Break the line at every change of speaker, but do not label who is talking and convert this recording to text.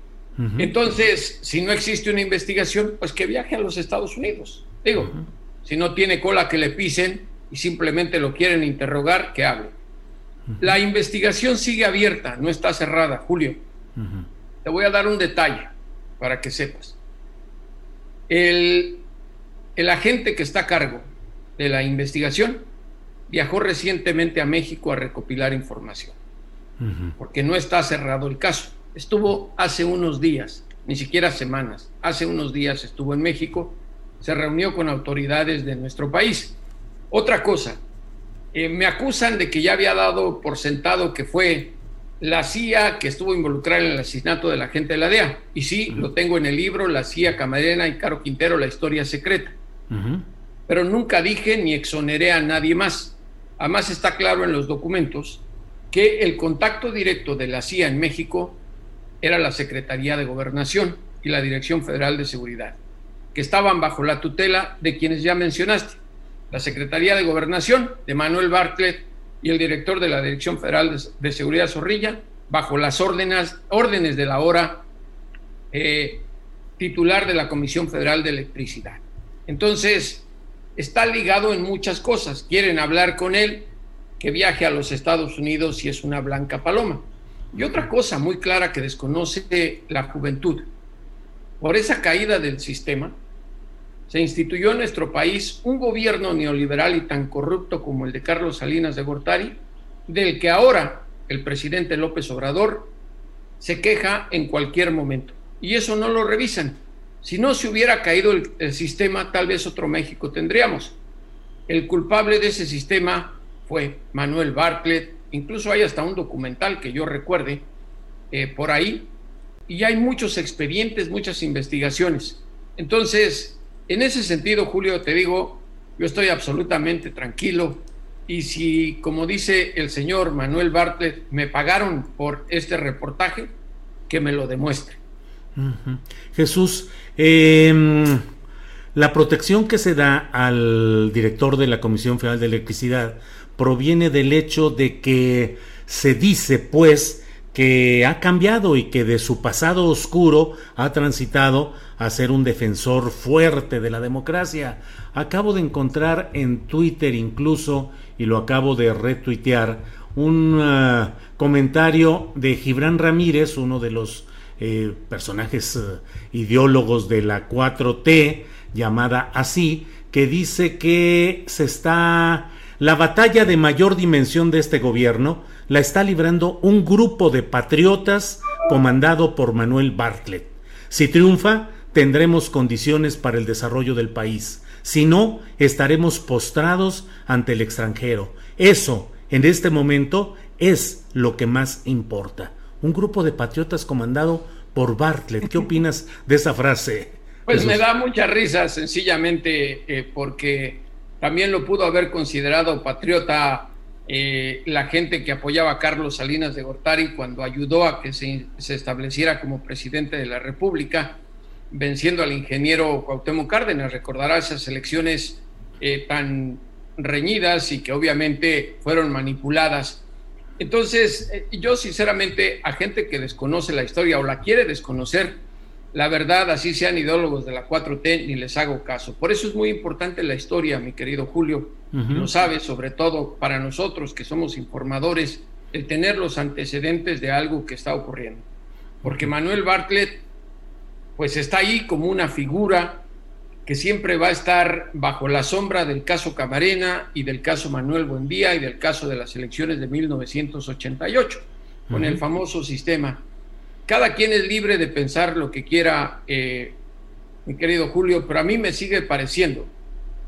Entonces, si no existe una investigación, pues que viaje a los Estados Unidos. Digo, si no tiene cola que le pisen y simplemente lo quieren interrogar, que hable. La investigación sigue abierta, no está cerrada, Julio. Te voy a dar un detalle para que sepas. El, el agente que está a cargo de la investigación viajó recientemente a México a recopilar información, porque no está cerrado el caso estuvo hace unos días, ni siquiera semanas, hace unos días estuvo en México, se reunió con autoridades de nuestro país. Otra cosa, eh, me acusan de que ya había dado por sentado que fue la CIA que estuvo involucrada en el asesinato de la gente de la DEA. Y sí, lo tengo en el libro, La CIA Camarena y Caro Quintero, La historia secreta. Pero nunca dije ni exoneré a nadie más. Además está claro en los documentos que el contacto directo de la CIA en México era la Secretaría de Gobernación y la Dirección Federal de Seguridad, que estaban bajo la tutela de quienes ya mencionaste, la Secretaría de Gobernación de Manuel Bartlett y el director de la Dirección Federal de, Seguridad Zorrilla, bajo las órdenes, órdenes de la hora eh, titular de la Comisión Federal de Electricidad. Entonces, está ligado en muchas cosas. Quieren hablar con él, que viaje a los Estados Unidos y es una blanca paloma. Y otra cosa muy clara que desconoce la juventud, por esa caída del sistema, se instituyó en nuestro país un gobierno neoliberal y tan corrupto como el de Carlos Salinas de Gortari, del que ahora el presidente López Obrador se queja en cualquier momento. Y eso no lo revisan. Si no se hubiera caído el, sistema, tal vez otro México tendríamos. El culpable de ese sistema fue Manuel Bartlett, incluso hay hasta un documental que yo recuerde eh, por ahí, y hay muchos expedientes, muchas investigaciones. Entonces, en ese sentido, Julio, te digo, yo estoy absolutamente tranquilo y si, como dice el señor Manuel Bartlett, me pagaron por este reportaje, que me lo demuestre.
Jesús, em, la protección que se da al director de la Comisión Federal de Electricidad proviene del hecho de que se dice, pues, que ha cambiado y que de su pasado oscuro ha transitado a ser un defensor fuerte de la democracia. Acabo de encontrar en Twitter incluso, y lo acabo de retuitear, un uh, comentario de Gibran Ramírez, uno de los eh, personajes uh, ideólogos de la 4T, llamada así, que dice que se está la batalla de mayor dimensión de este gobierno la está librando un grupo de patriotas comandado por Manuel Bartlett. Si triunfa, tendremos condiciones para el desarrollo del país. Si no, estaremos postrados ante el extranjero. Eso, en este momento, es lo que más importa. Un grupo de patriotas comandado por Bartlett. ¿Qué opinas de esa frase?
Pues me da mucha risa, sencillamente, eh, porque también lo pudo haber considerado patriota eh, la gente que apoyaba a Carlos Salinas de Gortari cuando ayudó a que se, estableciera como presidente de la República, venciendo al ingeniero Cuauhtémoc Cárdenas. Recordará esas elecciones eh, tan reñidas y que obviamente fueron manipuladas. Entonces, yo sinceramente a gente que desconoce la historia o la quiere desconocer, la verdad, así sean ideólogos de la 4T, ni les hago caso. Por eso es muy importante la historia, mi querido Julio. Lo sabes, sobre todo para nosotros que somos informadores, el tener los antecedentes de algo que está ocurriendo. Porque Manuel Bartlett, pues está ahí como una figura que siempre va a estar bajo la sombra del caso Camarena y del caso Manuel Buendía y del caso de las elecciones de 1988, con el famoso sistema cada quien es libre de pensar lo que quiera, eh, mi querido Julio, pero a mí me sigue pareciendo